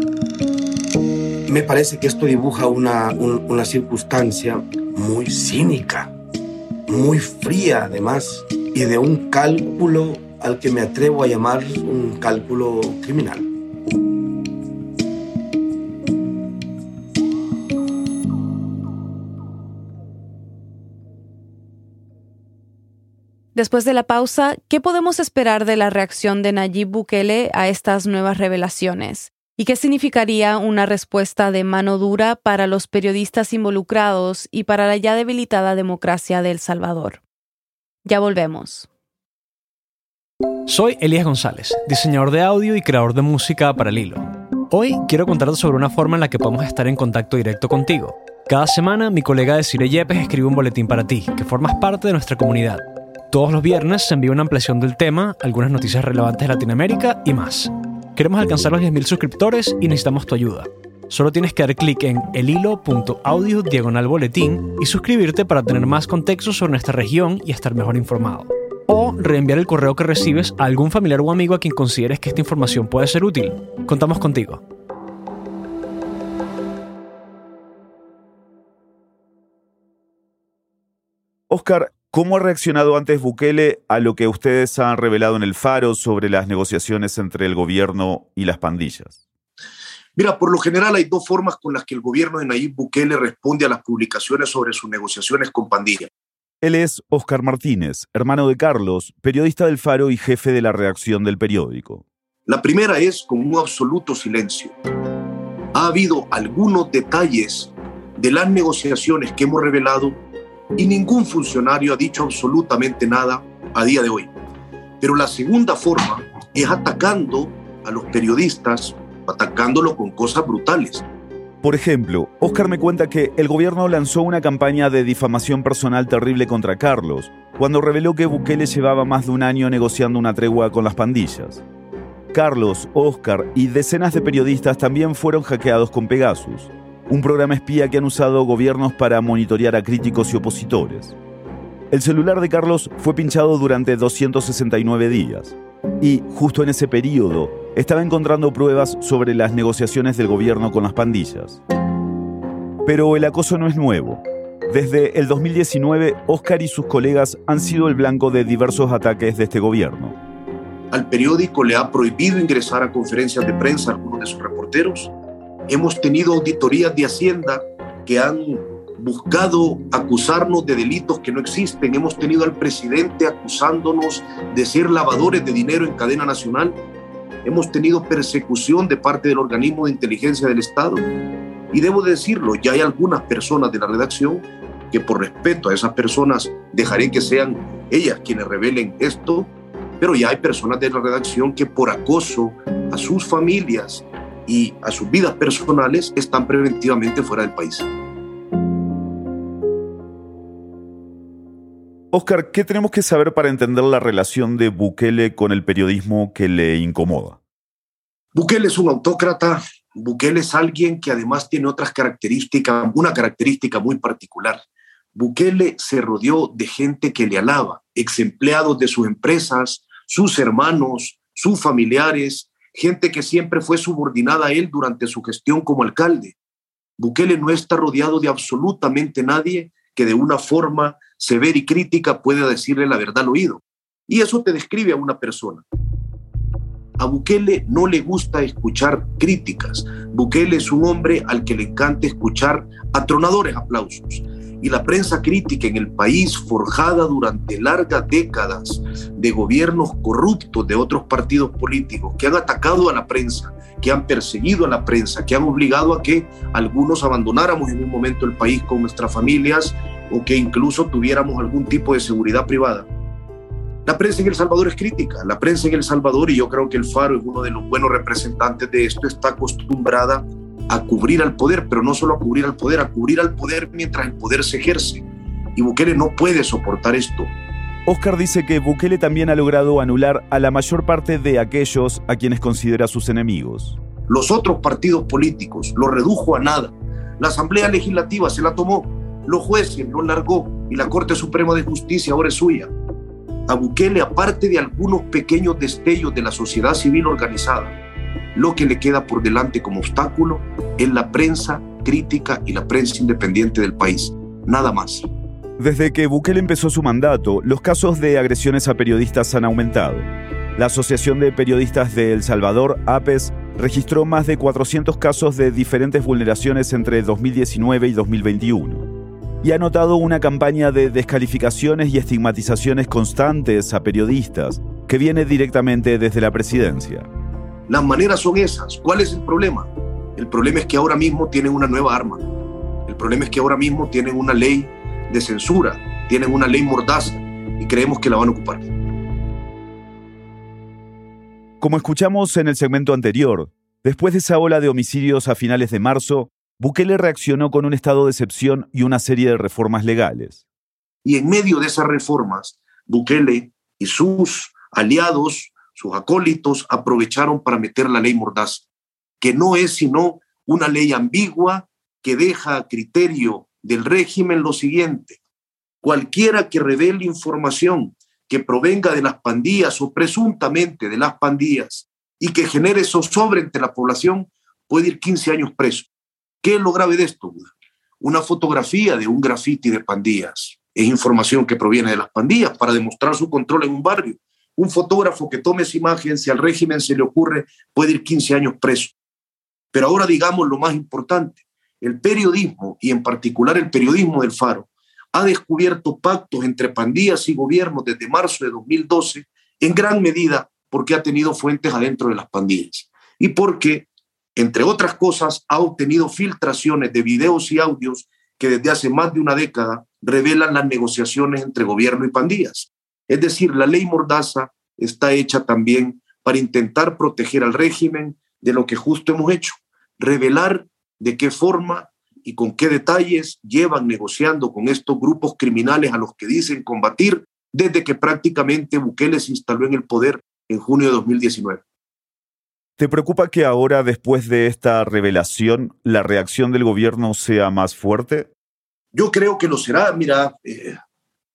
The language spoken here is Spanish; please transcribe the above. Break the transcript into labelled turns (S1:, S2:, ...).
S1: Me parece que esto dibuja una, una circunstancia muy cínica, muy fría además, y de un cálculo al que me atrevo a llamar un cálculo criminal.
S2: Después de la pausa, ¿qué podemos esperar de la reacción de Nayib Bukele a estas nuevas revelaciones? ¿Y qué significaría una respuesta de mano dura para los periodistas involucrados y para la ya debilitada democracia de El Salvador? Ya volvemos.
S3: Soy Elías González, diseñador de audio y creador de música para el hilo. Hoy quiero contarte sobre una forma en la que podemos estar en contacto directo contigo. Cada semana mi colega de Cire Yepes escribe un boletín para ti, que formas parte de nuestra comunidad. Todos los viernes se envía una ampliación del tema, algunas noticias relevantes de Latinoamérica y más. Queremos alcanzar los 10.000 suscriptores y necesitamos tu ayuda. Solo tienes que dar clic en elhilo.audio diagonal boletín y suscribirte para tener más contexto sobre nuestra región y estar mejor informado. O reenviar el correo que recibes a algún familiar o amigo a quien consideres que esta información puede ser útil. Contamos contigo.
S4: Oscar, ¿Cómo ha reaccionado antes Bukele a lo que ustedes han revelado en el Faro sobre las negociaciones entre el gobierno y las pandillas?
S5: Mira, por lo general hay dos formas con las que el gobierno de Nayib Bukele responde a las publicaciones sobre sus negociaciones con pandillas.
S4: Él es Oscar Martínez, hermano de Carlos, periodista del Faro y jefe de la redacción del periódico.
S5: La primera es con un absoluto silencio. Ha habido algunos detalles de las negociaciones que hemos revelado y ningún funcionario ha dicho absolutamente nada a día de hoy. Pero la segunda forma es atacando a los periodistas, atacándolos con cosas brutales.
S4: Por ejemplo, Oscar me cuenta que el gobierno lanzó una campaña de difamación personal terrible contra Carlos, cuando reveló que Bukele llevaba más de un año negociando una tregua con las pandillas. Carlos, Oscar y decenas de periodistas también fueron hackeados con Pegasus, un programa espía que han usado gobiernos para monitorear a críticos y opositores. El celular de Carlos fue pinchado durante 269 días y, justo en ese periodo, estaba encontrando pruebas sobre las negociaciones del gobierno con las pandillas. Pero el acoso no es nuevo. Desde el 2019, Oscar y sus colegas han sido el blanco de diversos ataques de este gobierno.
S5: Al periódico le ha prohibido ingresar a conferencias de prensa algunos de sus reporteros. Hemos tenido auditorías de Hacienda que han buscado acusarnos de delitos que no existen. Hemos tenido al presidente acusándonos de ser lavadores de dinero en cadena nacional. Hemos tenido persecución de parte del organismo de inteligencia del Estado. Y debo decirlo, ya hay algunas personas de la redacción que por respeto a esas personas dejaré que sean ellas quienes revelen esto, pero ya hay personas de la redacción que por acoso a sus familias y a sus vidas personales están preventivamente fuera del país.
S4: Oscar, ¿qué tenemos que saber para entender la relación de Bukele con el periodismo que le incomoda?
S5: Bukele es un autócrata, Bukele es alguien que además tiene otras características, una característica muy particular. Bukele se rodeó de gente que le alaba, ex empleados de sus empresas, sus hermanos, sus familiares, gente que siempre fue subordinada a él durante su gestión como alcalde. Bukele no está rodeado de absolutamente nadie que de una forma severa y crítica pueda decirle la verdad al oído. Y eso te describe a una persona. A Bukele no le gusta escuchar críticas. Bukele es un hombre al que le encanta escuchar atronadores aplausos. Y la prensa crítica en el país, forjada durante largas décadas de gobiernos corruptos de otros partidos políticos que han atacado a la prensa, que han perseguido a la prensa, que han obligado a que algunos abandonáramos en un momento el país con nuestras familias o que incluso tuviéramos algún tipo de seguridad privada. La prensa en El Salvador es crítica. La prensa en El Salvador, y yo creo que el Faro es uno de los buenos representantes de esto, está acostumbrada a cubrir al poder, pero no solo a cubrir al poder, a cubrir al poder mientras el poder se ejerce. Y Bukele no puede soportar esto.
S4: Oscar dice que Bukele también ha logrado anular a la mayor parte de aquellos a quienes considera sus enemigos.
S5: Los otros partidos políticos lo redujo a nada. La Asamblea Legislativa se la tomó, los jueces lo largó y la Corte Suprema de Justicia ahora es suya. A Bukele, aparte de algunos pequeños destellos de la sociedad civil organizada, lo que le queda por delante como obstáculo es la prensa crítica y la prensa independiente del país. Nada más.
S4: Desde que Bukele empezó su mandato, los casos de agresiones a periodistas han aumentado. La Asociación de Periodistas de El Salvador, APES, registró más de 400 casos de diferentes vulneraciones entre 2019 y 2021 y ha notado una campaña de descalificaciones y estigmatizaciones constantes a periodistas que viene directamente desde la presidencia.
S5: Las maneras son esas. ¿Cuál es el problema? El problema es que ahora mismo tienen una nueva arma. El problema es que ahora mismo tienen una ley de censura, tienen una ley mordaza y creemos que la van a ocupar.
S4: Como escuchamos en el segmento anterior, después de esa ola de homicidios a finales de marzo, Bukele reaccionó con un estado de excepción y una serie de reformas legales.
S5: Y en medio de esas reformas, Bukele y sus aliados, sus acólitos, aprovecharon para meter la ley Mordaz, que no es sino una ley ambigua que deja a criterio del régimen lo siguiente. Cualquiera que revele información que provenga de las pandillas o presuntamente de las pandillas y que genere zozobra entre la población puede ir 15 años preso. ¿Qué es lo grave de esto? Una fotografía de un grafiti de pandillas. Es información que proviene de las pandillas para demostrar su control en un barrio. Un fotógrafo que tome esa imagen, si al régimen se le ocurre, puede ir 15 años preso. Pero ahora digamos lo más importante, el periodismo y en particular el periodismo del Faro ha descubierto pactos entre pandillas y gobiernos desde marzo de 2012, en gran medida porque ha tenido fuentes adentro de las pandillas y porque, entre otras cosas, ha obtenido filtraciones de videos y audios que desde hace más de una década revelan las negociaciones entre gobierno y pandillas. Es decir, la ley Mordaza está hecha también para intentar proteger al régimen de lo que justo hemos hecho, revelar de qué forma y con qué detalles llevan negociando con estos grupos criminales a los que dicen combatir desde que prácticamente Bukele se instaló en el poder en junio de 2019.
S4: ¿Te preocupa que ahora, después de esta revelación, la reacción del gobierno sea más fuerte?
S5: Yo creo que lo será. Mira, eh,